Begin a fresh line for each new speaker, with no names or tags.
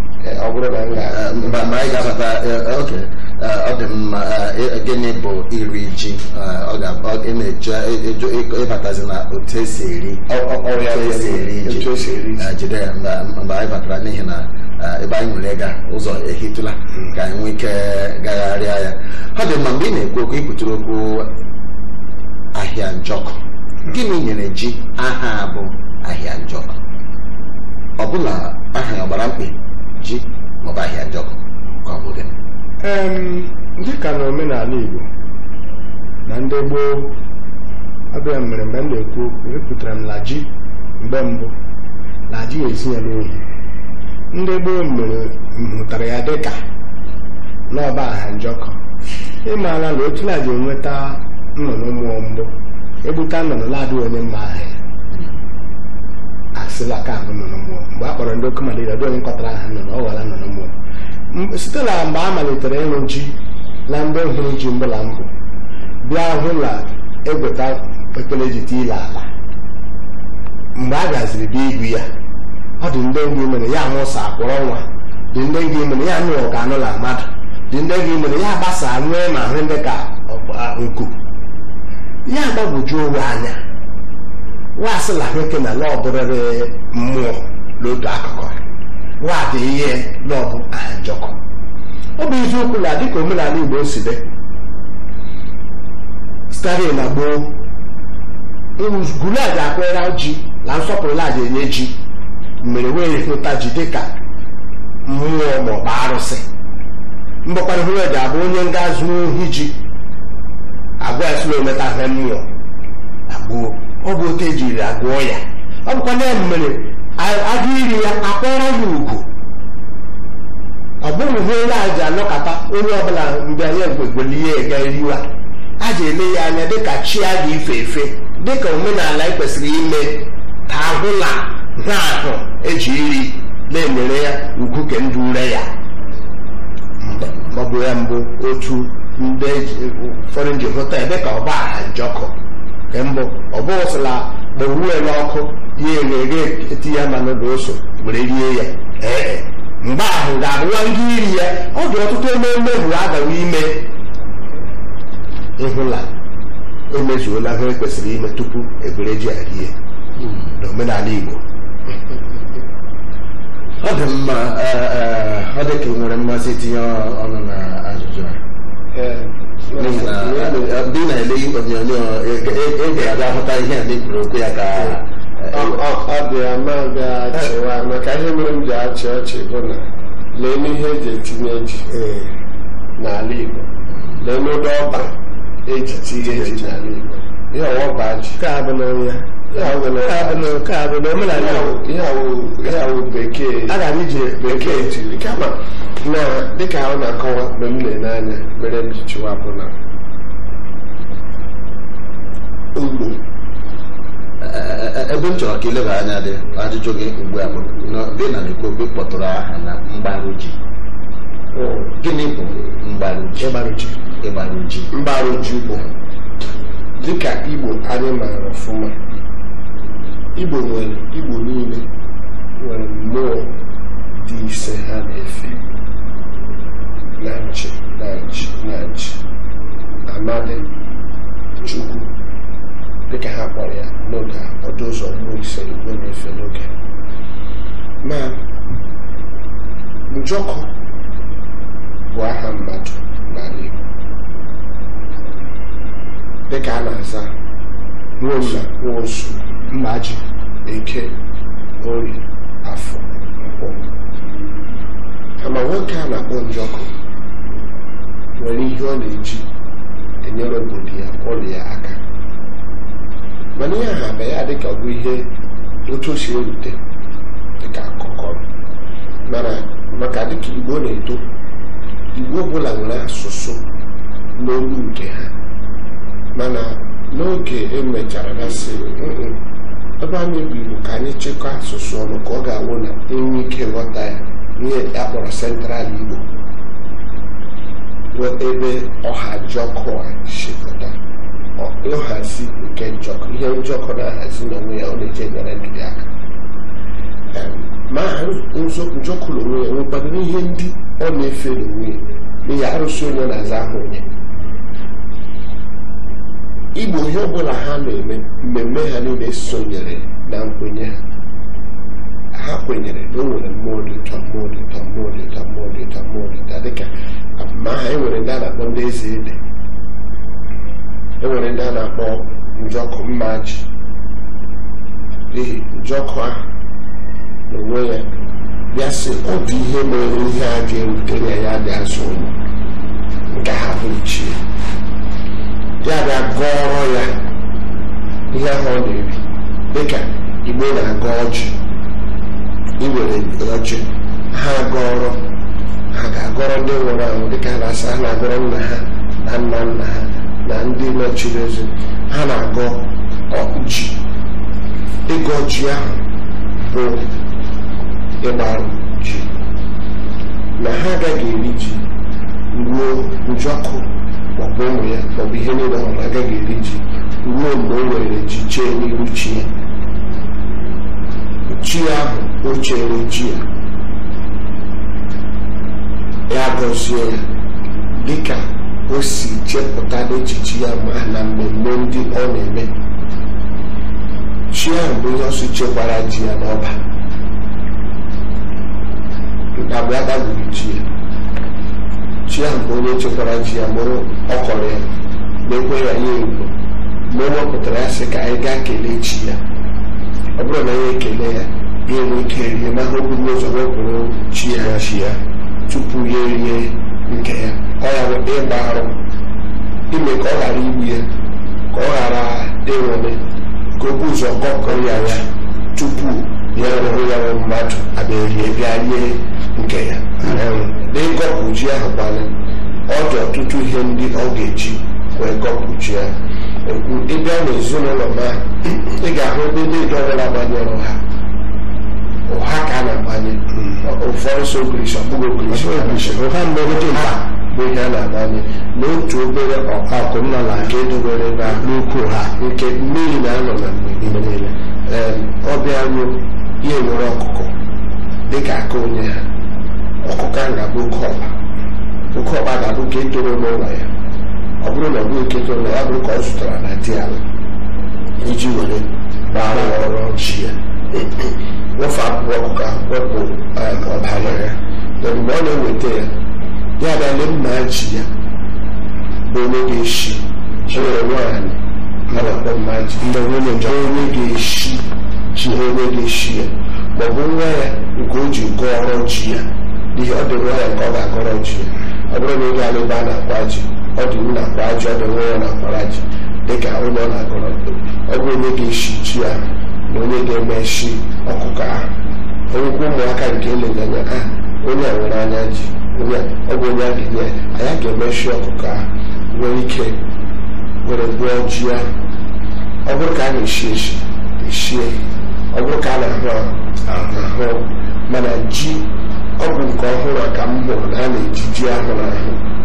Eh, ọ bụrụ na
anyị ga-abata eh, oke eh, ọ dị mma gịnị bụ iri ji? Ị ejo ịbatazi na otu esi eri otu esi eri ji. jide ya mgbe anyị batara n'ihi na ebe anyị nwere ga ụzọ ehitụla ka anyị nwee ike gagharịa ya. Ọ dị mma mgbe ị na-ekwu okwu ikwutere okwu ahịa njọkụ gịnị nyere ji? Aha bụ ahịa njọkụ ọ bụla aha ọgbara mkpi ji maọbụ ahịa njọkụ ka ọ bụ gịnị?
Dịka na omenala Igbo na ndị gboo ọbịa mere mgbe m na-ekwu okwu ekwutere m na ji mgbe mbụ na ji esi ya n'ohi. Ndị gboo mere hụtara ya dịka n'ọba aha njọkọ. Ịmaala na otu na ji enweta nnụnụ mmụọ mbụ egbuta nnụnụ na-adịghị onye mma aha ya. Asịla ka ahụ nnụnụ mmụọ mgbe a kpọrọ ndị okomaliri ọdị onye nkọtara aha nnụnụ ọ ghọrọ nnụnụ mmụọ site na mgbe a malitere ịṅụ ji na ndị hụrụ ji mbụ na mbụ bịa hụ na egweta ekpele ji ile ala. Mgbe a gaziri bịa igwu ya ọ dị ndị ngị mere ya nwụsa akwụrụ nwa dị ndị ngị mere ya nụ ọganụ na mmadụ dị ndị ngị mere ya gbasaa nwee ma hụ ndị ka nku ya gbagwoju onwe anya wasị na ahụike na la ọbụrịrị mmụọ n'otu akụkụ wadị ihe n'ọbụ aha njọkọ ọ bụ eziokwu na dịka omenala Igbo si dị sitere na gboo gulaji akwere ji na nsọpụrụ laji enye ji mere wee hụta ji dịka mmụọ maọbụ arụsị. Mgbakwana hụ eji abụ onye nga zụrụ ohi ji agwa ya sịrị ometa ihe mmụọ. Agbuo ọ bụ otu ejiri agụọ ya. Ọ bụkwa na mere agụ iri ya akpọrọ ya ugwu ọ bụghị ihe onye a ji anọkọta onye ọbụla mgbe anyị egwelie ga eriwa a ji ele ya anya dịka chi a ga ife efe dịka omenala anyị kwesịrị ime ka ahụ na ha ahụ eji iri na-emere ya ugwu ke ure ya. Ọ bụ ya mbụ otu ndị eji- ụfọdụ ji hụta ya dịka ọba aha njọkụ. Nke mbụ ọ bụghị sịla gbawue n'ọkụ ya eghe eti ya mmanụ na ose were rie ya. Ee mgbe ahụ ga-abụwa ndị iri ya. Ọ dị ọtụtụ ememme bụ agawa ime. Ịhụla emezuola ihe ekwesịrị ime tupu ebere ji arie. N'omenala Igbo.
Ọ dị mma ọ dị ka ị nwere mmasị itinye ọnụ na ajụjụ a. Ndị na-ele onyonyo ị ga-abịa hụta ihe a n'ekwuru okwu ya ka
Ọ- dị ya ma ga-achịwa maka ihe mere m ji achị ọchị bụ na lee n'ihe eji etinye ji n'ala Igbo. Lee n'ụdọ ọba eji tinye ji n'ala Igbo. Ihe ọwọba ji
nke a bụ na ya a gara ije
bekee tiri kama na dịka ọ na-akọwa mgbe m na-ele anya mere m ji chịwa bụ na ugbo.
Ebe m chọrọ ka ileba anya dị ajụjụ gị ugbu a bụ na dị na okwu kpọtụrụ aha na mgbarụ ji gịnị bụ ji
ji
mbarụ ji bụ dịka igbo anyị maara ọfụma igbo nwere igbo niile nwere mmụọ dị ise ha na-efe. Na nchi na nchi na nchi amadi chukwu dịka ha kpọrọ ya n'oge ọdụ ụzọ mmụọ ise igbo na-efe n'oge. Ma njọkụ bụ aha mmadụ n'ala igbo. Dịka a na-aza nwosu nwosu
mma ji
eke orie afọ. Kama nwoke a na-akpọ njọkụ nwere ihe ọ na-eji enyere obodo ya ụlọ ya aka. Mana ihe aha bụ ya dịka bụ ihe otu o si erute dịka akụkọrọ mana maka dịka igbo na-eto igbo ọbụla nwere asụsụ n'olu nke ha. Mana n'oge emechara na sị "Mm-mm, ebe anyị bụ igbo ka anyị chịkọọ asụsụ ọnụ ka ọ ga-awụ na enwe ike nghọta ya ihe a kpọrọ sentral igbo bụ ebe ọha jọkụ a si pụta. Ọ- nhazi nke njọkọ ihe njọkọ na-ahazi n'onwe ya ọ na-eji enyere ya aka. Ma nzọ njọkụ n'onwe ya nwekwadoro ihe ndị ọ na-efe n'onwe ya n'ihi arụsị onye na-aza aha onye. Igbo ihe ọbụla ha na-eme mmemme ha niile sonyere na nkwenye ha. Ha kwenyere na o nwere mmụọ dị ụtọ mmụọ dị ụtọ mmụọ dị ụtọ mmụọ dị ụtọ mmụọ dị ụtọ. Dịka ma ha enwere ndị a na-akpọ ndị eze ede. Enwere ndị a na-akpọ njọkụ mmaji. N'ihi njọkụ ahụ n'onwe ya bịa sị ọ dị ihe mere ihe a ga-erutere ya ya dị azụ ụlọ nke ha bụ chi ya bịa gọọrọ ya ihe ahụ ọ na-eri. Dịka igbo na-agọ ọjị iwere ọjị ha gọrọ ha ga-agọrọ ndị nwụrụ anwụ. Dịka ha na-asa ha na-agọrọ nna ha na nna nna ha na ndị nọchiri eze ha na-agọ ji ịgọ ji ahụ bụ ịgbarụ ji na ha agaghị eri ji ruo njọkụ ụmụ ya maọbụ ihe niile ọ agaghị eri ji ruo mgbe o were ji chee n'ihu chi ya chi ahụ o chere ji ya ya gọzie ya dịka o si chepụta n'echiche ya ma na mmemme ndị ọ na-eme chi ahụ bụ ihe ọsụ chekwara ji ya n'ọba mkpagbu ya gbagburu ji ya chi ahụ bụ onye chekwara ji ya mụrụ ọkọrọ ya na-ekwe ya ya egbo mgbe ọ wepụtara ya sị ka anyị gaa kelee chi ya. Ọ bụrụ na ya ekele ya ya enwe ike rie ma ha oburu ụzọ wepụrụ chi ya chi ya tupu ya erie nke ya. Ọ ịgba arụ ime ka ọ ghara igbu ya ka ọ ghara ịnwere ka o bu ụzọ gọkọrọ ya ya tupu ya rụrụ ya mmadụ abịa rie bịa rie nke ya. Ji ahụ kwana ọ dị ọtụtụ ihe ndị ọ ga-eji wee gọpụ ji ahụ ịbịa n'ezinụlọ ma ị ga-ahụ ebe dị ọbụla gbanyere ha. Ụha ka a na-agbanye. Ụfọdụ so ogirisi ọbụghị ogirisi ụha mgbe mkpa bụ ihe a na-agbanye. N'otu obere ọkwa akụnala nke edobere na n'ukwu ha. nke mmiri na-anọ na mgbe niile. Ọ bịa ruo ya enwere ọkụkọ dịka aka onye ha. Ọkụkọ ahụ ga-abụ oke ọkpa oke ọkpa ga-abụ nke etoro n'ụlọ ya ọ bụrụ na ọ bụghị nke etoro na ya bụrụ ka ọ zụtara na di ya iji were gbara ọrụ ji ya nwofe abụọ ọkụkọ wepụ ọbara ya na mgbe ọ na-eweta ya ya bịa lee mma ji ya bụ onye ga-eshi nwere nwaanyị a na-akpọ mma ji mgbe nwunye njọ onye ga-eshi ji onye ga-eshi ya maọbụ nwa ya nke o ji gọọrọ ji ya n'ihi ọ dị nwa ya nke ọ ga-agọrọ ji ya ọ bụrụ na gaa n'ebe a na-akwa ji ọ dị nna akwa ji ọ dị nwa ya na-akwara ji dịka onye ọ na-agọrọ ọ bụ onye ga-eshi ji ya na onye ga-emeshi ọkụkọ ahụ onwekwa ụmụaka nke eleghị anya a onye a nwere anya ji ọ bụ onye a ga-enye anyị ga-emeshi ọkụkọ ahụ nwere ike were gbuo ji ahụ ọ bụrụ ka a na-eshi eshi eshie. Ọ bụrụ ka a na-ahụ ahụ ahụ mana ji ọ bụ nke ọhụrụ ka m hụrụ na a na-eji ji ahụ n'ahụ